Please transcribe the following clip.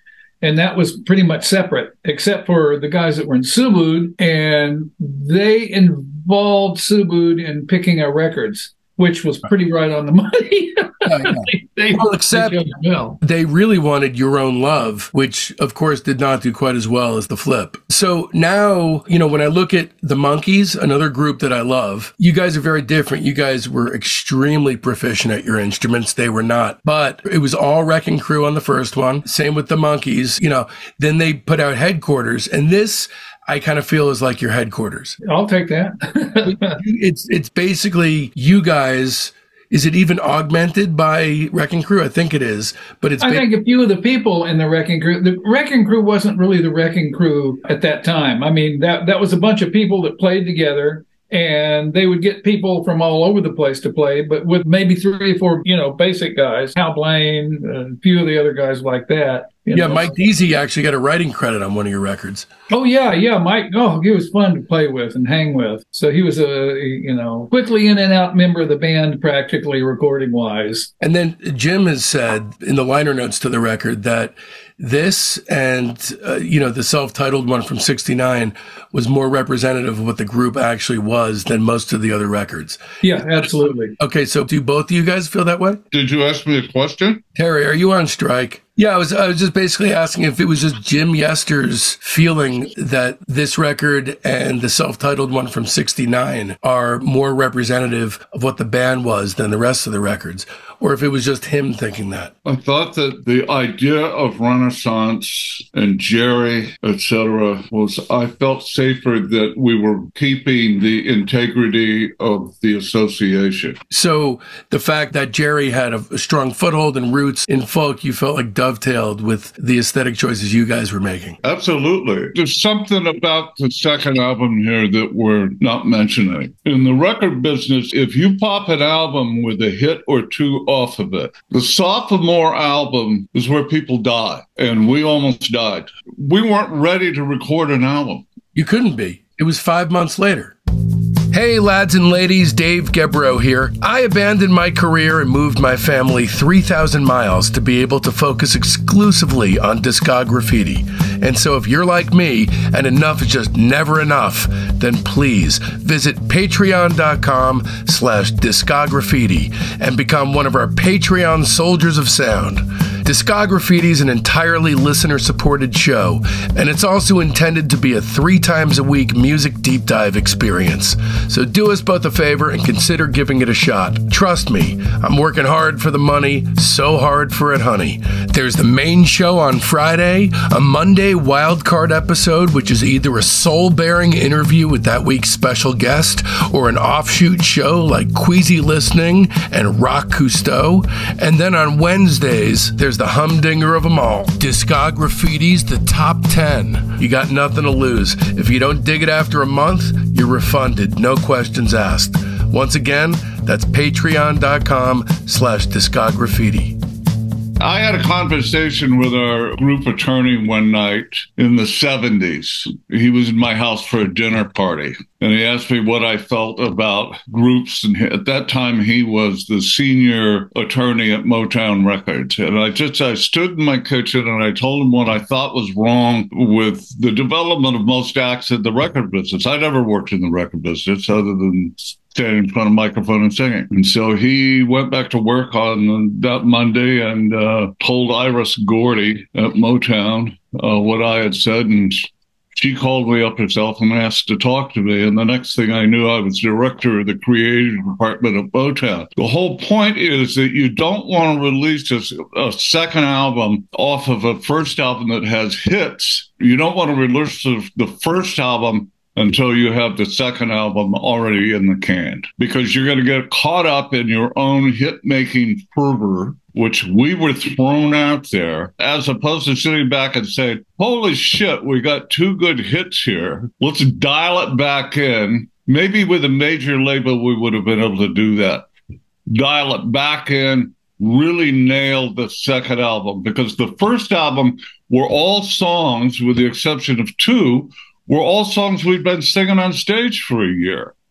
and that was pretty much separate, except for the guys that were in Subud, and they involved Subud in picking our records, which was pretty right on the money. they, well, except well. they really wanted your own love, which of course did not do quite as well as the flip. So now, you know, when I look at the Monkees, another group that I love, you guys are very different. You guys were extremely proficient at your instruments. They were not, but it was all Wrecking Crew on the first one. Same with the Monkees, you know, then they put out headquarters and this, I kind of feel is like your headquarters. I'll take that. it's it's basically you guys is it even augmented by Wrecking Crew? I think it is, but it's. I think a few of the people in the Wrecking Crew. The Wrecking Crew wasn't really the Wrecking Crew at that time. I mean, that that was a bunch of people that played together and they would get people from all over the place to play, but with maybe three or four, you know, basic guys, Hal Blaine, a few of the other guys like that. Yeah, know. Mike Deasy actually got a writing credit on one of your records. Oh yeah, yeah, Mike. Oh, he was fun to play with and hang with. So he was a you know quickly in and out member of the band, practically recording wise. And then Jim has said in the liner notes to the record that this and uh, you know the self-titled one from 69 was more representative of what the group actually was than most of the other records. Yeah absolutely. Okay so do both of you guys feel that way? Did you ask me a question? Terry are you on strike? Yeah, I was I was just basically asking if it was just Jim Yester's feeling that this record and the self-titled one from 69 are more representative of what the band was than the rest of the records or if it was just him thinking that. I thought that the idea of Renaissance and Jerry, etc., was I felt safer that we were keeping the integrity of the association. So the fact that Jerry had a, strong foothold and roots in folk, you felt like dovetailed with the aesthetic choices you guys were making. Absolutely. There's something about the second album here that we're not mentioning. In the record business, if you pop an album with a hit or two off of it, the sophomore album is where people die, and we almost died. We weren't ready to record an album. You couldn't be. It was five months later. Hey, lads and ladies, Dave Gebroe here. I abandoned my career and moved my family 3,000 miles to be able to focus exclusively on Discograffiti And so if you're like me and enough is just never enough, then please visit patreon.com slash discograffiti and become one of our Patreon soldiers of sound. Discograffiti is an entirely listener supported show, and it's also intended to be a three times a week music deep dive experience. So do us both a favor and consider giving it a shot. Trust me, I'm working hard for the money, so hard for it, honey. There's the main show on Friday, a Monday wildcard episode, which is either a soul bearing interview with that week's special guest or an offshoot show like Queasy Listening and Rock Cousteau. And then on Wednesdays, there's the humdinger of them all. Discograffiti's the top 10. You got nothing to lose. If you don't dig it after a month, you're refunded, no questions asked. Once again, that's patreon.com slash discograffiti. I had a conversation with our group attorney one night in the 70s. He was in my house for a dinner party and he asked me what I felt about groups. And at that time, he was the senior attorney at Motown Records. And I just, I stood in my kitchen and I told him what I thought was wrong with the development of most acts in the record business. I never worked in the record business other than standing in front of a microphone and singing. And so he went back to work on that Monday and uh, told Iris Gordy at Motown uh, what I had said. And she called me up herself and asked to talk to me. And the next thing I knew, I was director of the creative department of Motown. The whole point is that you don't want to release a, a second album off of a first album that has hits. You don't want to release the first album until you have the second album already in the can. Because you're going to get caught up in your own hit making fervor which we were thrown out there as opposed to sitting back and saying holy shit we got two good hits here. Let's dial it back in. Maybe with a major label we would have been able to do that. Dial it back in really nail the second album because the first album were all songs with the exception of two were all songs we've been singing on stage for a year.